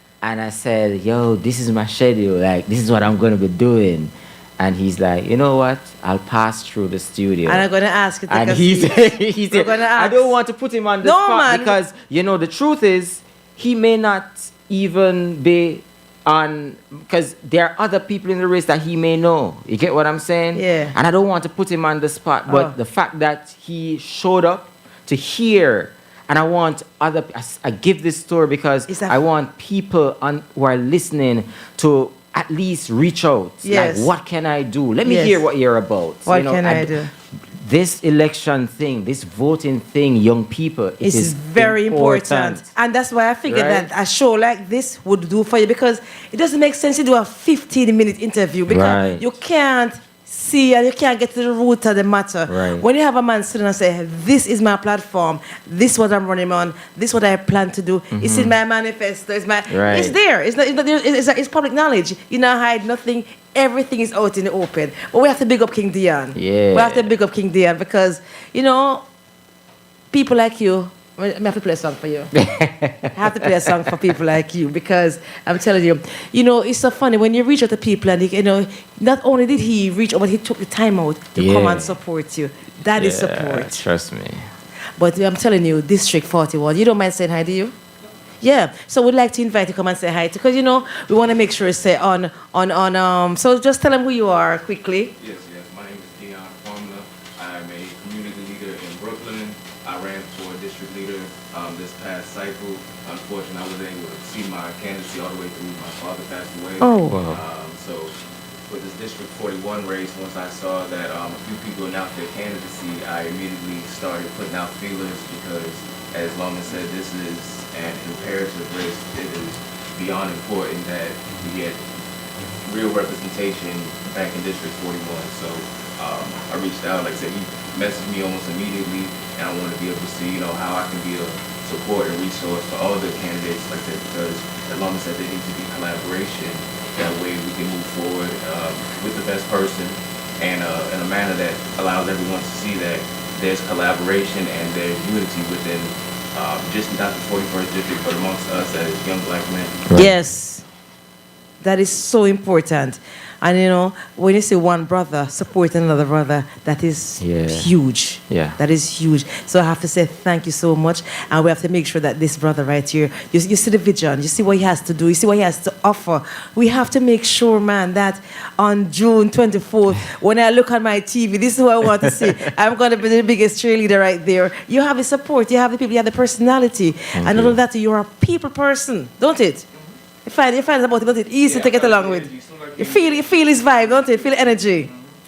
And I said, yo, this is my schedule. Like, this is what I'm going to be doing. And he's like, you know what? I'll pass through the studio. And I'm going to ask you to take And a he seat. said, he said gonna I ask. don't want to put him on the No, spot man. because, you know, the truth is, he may not even be on, because there are other people in the race that he may know. You get what I'm saying? Yeah. And I don't want to put him on the spot, but Oh. the fact that he showed up to hear, and I want other, I, s- I give this story because It's a- I want people on, who are listening to at least reach out. Yes. Like, what can I do? Let me Yes. hear what you're about. What You know, can d- I, do? this election thing, this voting thing, young people, it This is is very important. And that's why I figured Right? that a show like this would do for you because it doesn't make sense to do a 15 minute interview because Right. you can't see and you can't get to the root of the matter. Right. When you have a man sitting and say, This is my platform, this is what I'm running on, this is what I plan to do, it's in my manifesto, it's my Right. it's there. It's not, it's, not- it's, it's public knowledge. You know hide nothing. Everything is out in the open. But we have to big up King Dion. We have Yeah. to big up King Dion because, you know, people like you, I have to play a song for you. I have to play a song for people like you because I'm telling you, you know, it's so funny when you reach out to people and you know, not only did he reach out, but he took the time out to come Yeah. and support you. That is support. Trust me. But I'm telling you, District 41, you don't mind saying hi, do you? Yeah, so we'd like to invite you to come and say hi because you know we want to make sure it's say on on on um. So just tell them who you are quickly. Yes, yes. My name is Dion Formula. I'm a community leader in Brooklyn. I ran for district leader um, this past cycle. Unfortunately, I was able to see my candidacy all the way through. My father passed away. Oh. Wow. Um, so with this District 41 race, once I saw that um, a few people announced their candidacy, I immediately started putting out feelers because, as Loma said, this is an imperative race. It is beyond important that we get real representation back in District 41. So um, I reached out, like I said, he messaged me almost immediately, and I wanted to be able to see, you know, how I can be a support and resource for all the candidates, like that, because as long as that there needs to be collaboration, that way we can move forward um, with the best person and uh, in a manner that allows everyone to see that there's collaboration and there's unity within um, just not the 41st district, but amongst us as young black men. Right. Yes. That is so important. And you know, when you see one brother support another brother, that is Yeah. huge. Yeah. That is huge. So I have to say thank you so much. And we have to make sure that this brother right here, you, you see the vision, you see what he has to do, you see what he has to offer. We have to make sure, man, that on June 24th, when I look on my TV, this is what I want to see. I'm going to be the biggest cheerleader right there. You have the support, you have the people, you have the personality. and all you. of that, you're a people person, don't it? You find, you find about it, don't it? Easy Yeah, to get I along feel with. energy. It's not like You feel, you feel his vibe, don't it? Feel energy.